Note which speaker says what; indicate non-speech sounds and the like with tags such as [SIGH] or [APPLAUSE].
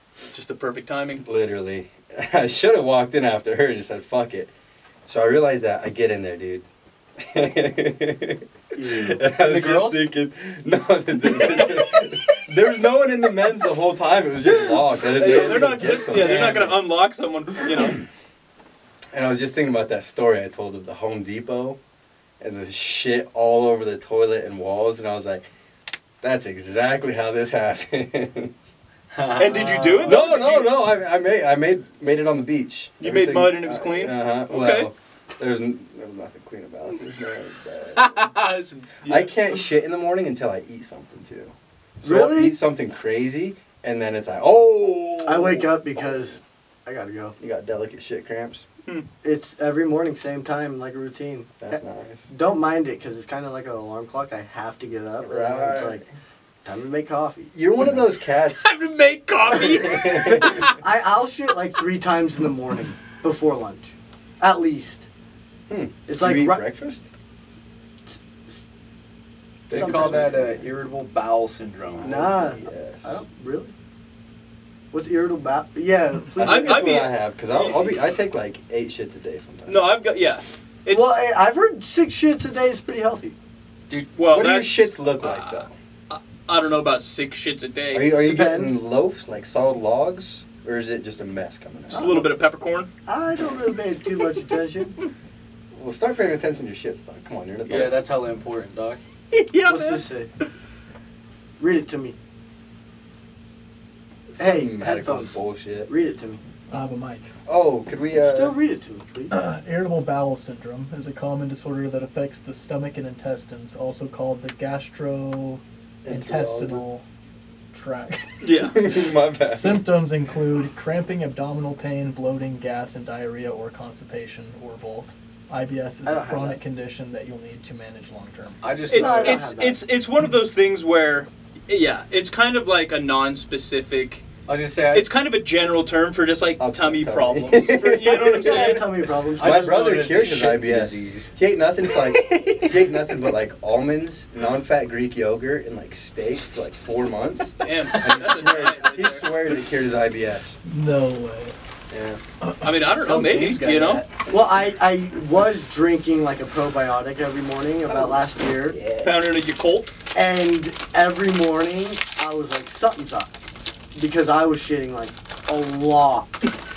Speaker 1: Just the perfect timing.
Speaker 2: Literally, [LAUGHS] I should have walked in after her and just said fuck it. So I realized that I get in there, dude. [LAUGHS]
Speaker 3: Ew.
Speaker 2: And I
Speaker 4: And the
Speaker 2: was
Speaker 4: girls?
Speaker 2: just thinking, [LAUGHS] no, the, the- there was no one in the men's the whole time. It was just locked. I didn't-
Speaker 1: Yeah, they're not.
Speaker 2: get
Speaker 1: Yeah, they're not
Speaker 2: someone.
Speaker 1: going to unlock someone. You know.
Speaker 2: [LAUGHS] And I was just thinking about that story I told of the Home Depot and the shit all over the toilet and walls, and I was like, that's exactly how this [LAUGHS] happens.
Speaker 4: [LAUGHS]
Speaker 1: And did you do it?
Speaker 2: no, no, no. I, I made, I made, made it on the beach.
Speaker 1: You made mud and it was clean?
Speaker 2: Uh huh.
Speaker 1: Okay.
Speaker 2: Well, there's n- there was nothing clean about it. This man,
Speaker 1: [LAUGHS] no.
Speaker 2: I can't shit in the morning until I eat something too. So I'll
Speaker 3: Really?
Speaker 2: eat something crazy, and then it's like, oh.
Speaker 3: I wake up because I gotta go.
Speaker 2: You got delicate shit cramps.
Speaker 3: It's every morning, same time, like a routine.
Speaker 2: That's nice.
Speaker 3: Don't mind it because it's kind of like an alarm clock. I have to get up. and then It's like time to make coffee.
Speaker 2: You're one of
Speaker 1: [LAUGHS]
Speaker 2: those cats.
Speaker 1: Time to make
Speaker 2: [LAUGHS]
Speaker 1: coffee.
Speaker 3: I I'll shit like three times in the morning before lunch, at least.
Speaker 2: Hmm.
Speaker 3: It's
Speaker 2: Do
Speaker 3: like
Speaker 2: you eat
Speaker 3: ri-
Speaker 2: breakfast.
Speaker 4: They
Speaker 3: Some
Speaker 4: call
Speaker 3: person-
Speaker 4: that uh, irritable bowel syndrome.
Speaker 2: uh,
Speaker 3: Nah.
Speaker 2: Yes.
Speaker 3: I don't really. What's irritable about? Yeah.
Speaker 2: I
Speaker 3: Please.
Speaker 1: I-
Speaker 2: think that's
Speaker 1: I'd be-
Speaker 2: what I have because I'll, I'll be. I take like eight shits a day sometimes.
Speaker 1: no, I've got. Yeah. [LAUGHS] It's
Speaker 3: well, I- I've heard six shits a day is pretty healthy.
Speaker 4: Dude,
Speaker 1: well.
Speaker 2: what do your
Speaker 1: that's, uh,
Speaker 2: shits look like though?
Speaker 1: I don't know about six shits a day.
Speaker 2: Are you are you
Speaker 3: depends.
Speaker 2: getting loaves like solid logs, or is it just a mess coming out?
Speaker 1: Just a little bit of peppercorn. [LAUGHS]
Speaker 3: I don't really pay too much attention.
Speaker 2: Well, start paying attention to your shits though. Come on, you're an adult.
Speaker 4: yeah, that's hella important, dog.
Speaker 1: yeah,
Speaker 3: What's
Speaker 1: man.
Speaker 3: this say? Read it to me.
Speaker 2: Some
Speaker 3: Hey,
Speaker 2: medical
Speaker 3: headphones.
Speaker 2: bullshit.
Speaker 3: Read it to me.
Speaker 5: I have a mic.
Speaker 2: Oh, could we? Uh,
Speaker 3: Still read it to me, please.
Speaker 5: Uh, irritable bowel syndrome is a common disorder that affects the stomach and intestines, also called the gastrointestinal
Speaker 3: [LAUGHS]
Speaker 5: tract. [LAUGHS]
Speaker 1: Yeah.
Speaker 2: [LAUGHS] My bad.
Speaker 5: Symptoms include cramping, abdominal pain, bloating, gas, and diarrhea, or constipation, or both. IBS is
Speaker 3: I don't
Speaker 5: a
Speaker 3: have
Speaker 5: chronic
Speaker 3: that.
Speaker 5: condition that you'll need to manage long term.
Speaker 4: I just
Speaker 1: it's
Speaker 3: No, I don't
Speaker 1: it's
Speaker 3: have that.
Speaker 1: it's it's one of those things where, yeah, it's kind of like a non-specific.
Speaker 4: I was gonna say I,
Speaker 1: It's kind of a general term for just like
Speaker 2: Upset
Speaker 1: tummy
Speaker 2: tummy.
Speaker 1: problems. For- you know what I'm
Speaker 3: [LAUGHS] Yeah,
Speaker 1: saying?
Speaker 3: tell me your problems.
Speaker 4: I
Speaker 2: My
Speaker 4: just
Speaker 2: brother
Speaker 4: noticed
Speaker 2: cured
Speaker 4: the
Speaker 2: his
Speaker 4: shit
Speaker 2: IBS.
Speaker 4: disease.
Speaker 2: He ate nothing but [LAUGHS] like he ate nothing but like almonds, non-fat Greek yogurt, and like steak for like four [LAUGHS] months.
Speaker 1: Damn,
Speaker 2: And he
Speaker 1: that's a
Speaker 2: swears,
Speaker 1: diet right
Speaker 2: he
Speaker 1: there.
Speaker 2: swears it cured his IBS.
Speaker 5: No way.
Speaker 2: Yeah.
Speaker 1: I mean, I don't know. Maybe
Speaker 4: James got
Speaker 1: you know.
Speaker 4: that.
Speaker 3: Well, I, I was drinking like a probiotic every morning
Speaker 1: Oh.
Speaker 3: about last year,
Speaker 1: Found it in a Yakult.
Speaker 3: and every morning I was like something's up because I was shitting like a lot.